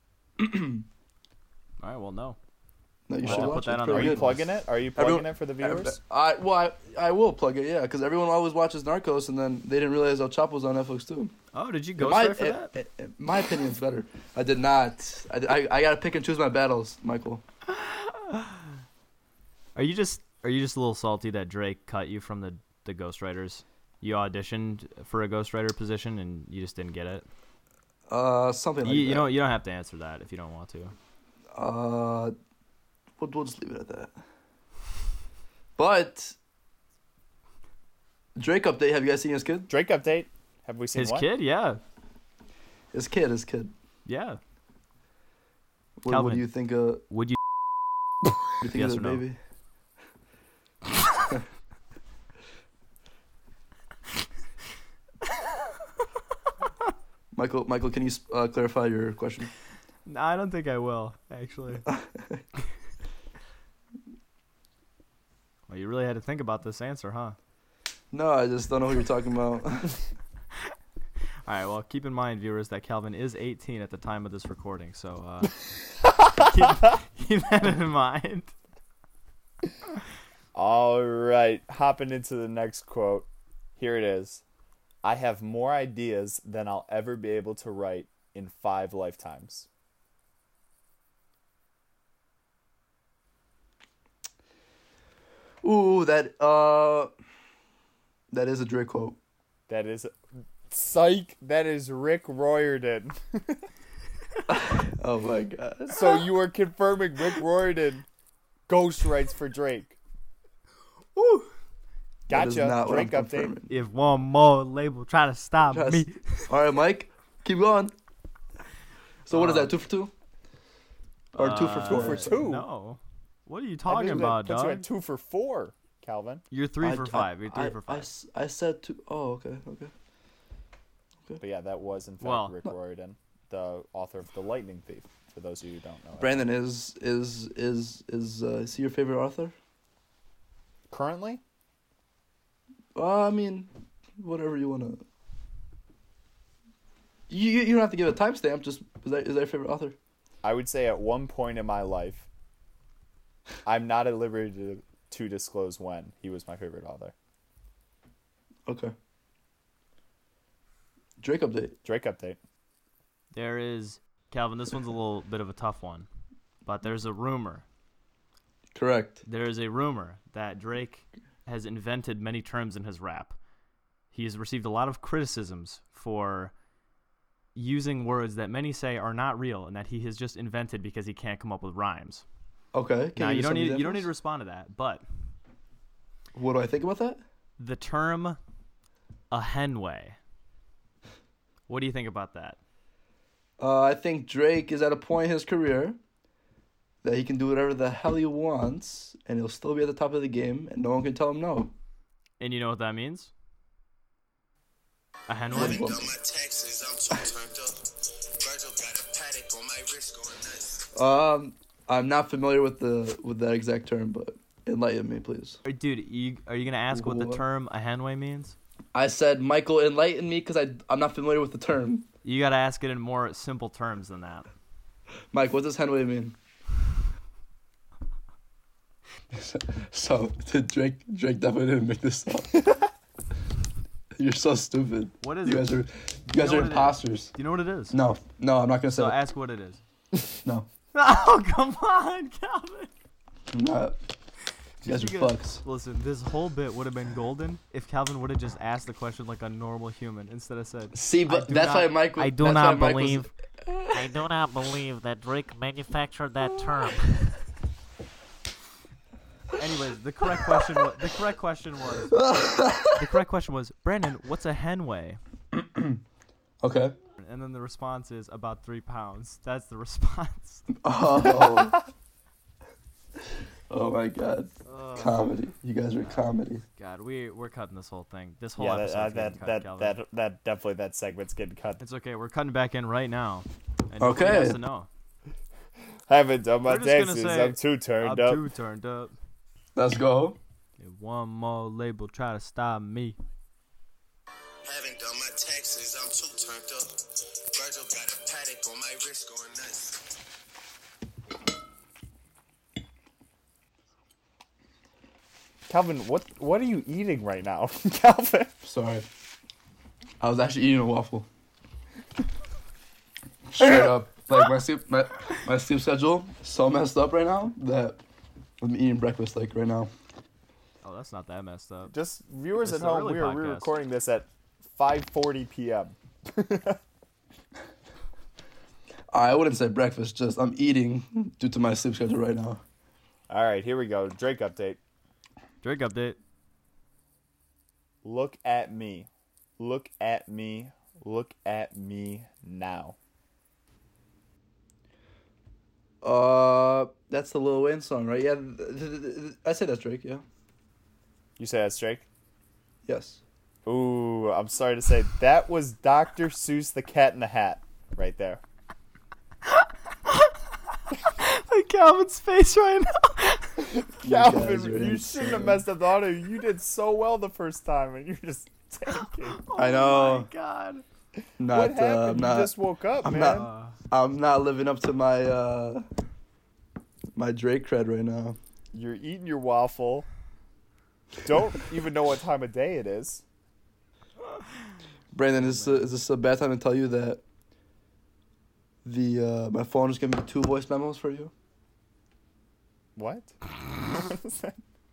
right. Well, no. No, you We'll should put watch that it. on Pretty the Are you good. plug- plugging it? Are you plugging Everyone- it for the viewers? I well, I, I will plug it, yeah, because everyone always watches Narcos, and then they didn't realize El Chapo's on Netflix too. Oh, did you go my, straight for eh, that? eh, eh, my opinion's better. I did not. I, I, I gotta pick and choose my battles, Michael. Are you just are you just a little salty that Drake cut you from the the ghostwriters? You auditioned for a ghostwriter position and you just didn't get it. Uh, something like you, that. you don't you don't have to answer that if you don't want to. Uh, we'll, we'll just leave it at that. But Drake update. Have you guys seen his kid? Drake update. Have we seen His what? kid, yeah, His kid. His kid. yeah. What, what Calvin. do you think of? What Would you? do you think Yes of the or no? baby? Michael, Michael, can you uh, clarify your question? No, I don't think I will actually. well, you really had to think about this answer, huh? No, I just don't know what you're talking about. All right. Well, keep in mind, viewers, that Calvin is 18 at the time of this recording, so uh, keep, keep that in mind. All right, hopping into the next quote. Here it is. I have more ideas than I'll ever be able to write in five lifetimes. Ooh, that uh, that is a Drake quote. That is psych. That is Rick Royerton. Oh my god. So you are confirming Rick Royerton ghost writes for Drake. That is Gotcha. not what I'm Drake update. confirming. If one more label try to stop Just- me, All right, Mike, keep going. So what is Uh, that? Two for two, or two for four? for two? no. What are you I talking believe that about, puts you at dog? two for four, Calvin. You're three I- for I- five. You're three I- for I five. s- I, said two oh okay, okay. But yeah, that was in fact Well- Rick Royerton, the author of The Lightning Thief. For those of you who don't know, it. Brandon is is is is uh, is he your favorite author? currently Uh, I mean, whatever you wanna. You you you don't have to give a timestamp. Just is that is that your favorite author? I would say at one point in my life, I'm not at liberty to, to disclose when he was my favorite author. Okay. Drake update. Drake update. There is Calvin. This one's a little bit of a tough one, but there's a rumor. Correct. There is a rumor that Drake has invented many terms in his rap. He has received a lot of criticisms for using words that many say are not real and that he has just invented because he can't come up with rhymes. Okay. Can now you give don't some need you don't examples? need to respond to that, but What do I think about that? The term a henway. What do you think about that? Uh, I think Drake is at a point in his career that he can do whatever the hell he wants, and he'll still be at the top of the game, and no one can tell him no. And you know what that means? A Money henway? done my taxes, I'm so turned up. Virgil got a paddock on my wrist going nuts. Um, I'm not familiar with the with that exact term, but enlighten me, please. Dude, you, are you going to ask what the What? term a henway means? I said Michael, enlighten me, because I I'm not familiar with the term. You got to ask it in more simple terms than that. Mike, what does Henway mean? so Drake Drake definitely didn't make this up. You're so stupid. What is you it? guys are you know guys what are it is. imposters. Do you know what it is? No, no, I'm not gonna say So it. ask what it is. no. Oh, come on, Calvin. I'm not. You guys are You gotta- fucks. Listen, this whole bit would have been golden if Calvin would have just asked the question like a normal human instead of said. See, I but do that's not- why Mike. I do that's not why Mike was- believe- I do not believe that Drake manufactured that term. Anyways, the correct question. Was, the correct question was. the correct question was, Brandon, what's a henway? okay. And then the response is about three pounds. That's the response. Oh. oh my god. Comedy. You guys are comedy. God, we we're cutting this whole thing. This whole Yeah, that, uh, episode. that, that, that, that definitely that segment's getting cut. It's okay. We're cutting back in right now. And Okay. Has to know. haven't done my We're just gonna taxes. say, I'm too turned I'm up. too turned up. Let's go. If one more label try to stop me. Haven't done my taxes, I'm too turned up. Virgil got a paddock on my wrist going nuts. Calvin, what what are you eating right now, Calvin? Sorry. I was actually eating a waffle. Straight up. Like my sleep my, my sleep schedule is so messed up right now that I'm eating breakfast like right now. Oh, that's not that messed up. Just viewers This at is home, a we really are we podcast. are recording this at 5:40 p.m. I wouldn't say breakfast, just I'm eating due to my sleep schedule right now. All right, here we go. Drake update. Drake update. Look at me. Look at me. Look at me now. Uh that's the Lil Wayne song, right? Yeah, th- th- th- th- I say that's Drake, yeah. You say that's Drake? Yes. Ooh, I'm sorry to say that was Dr. Seuss the Cat in the Hat right there. Calvin's face right now. guys are Calvin, you shouldn't insane. have messed up the audio. You did so well the first time, and you're just tanking. I know. God. Oh Not What uh, happened? not you just woke up, man. not- I'm not living up to my uh my Drake cred right now. You're eating your waffle. Don't even know what time of day it is. Brandon, is this, a, is this a bad time to tell you that the uh, my phone is gonna be two voice memos for you? What?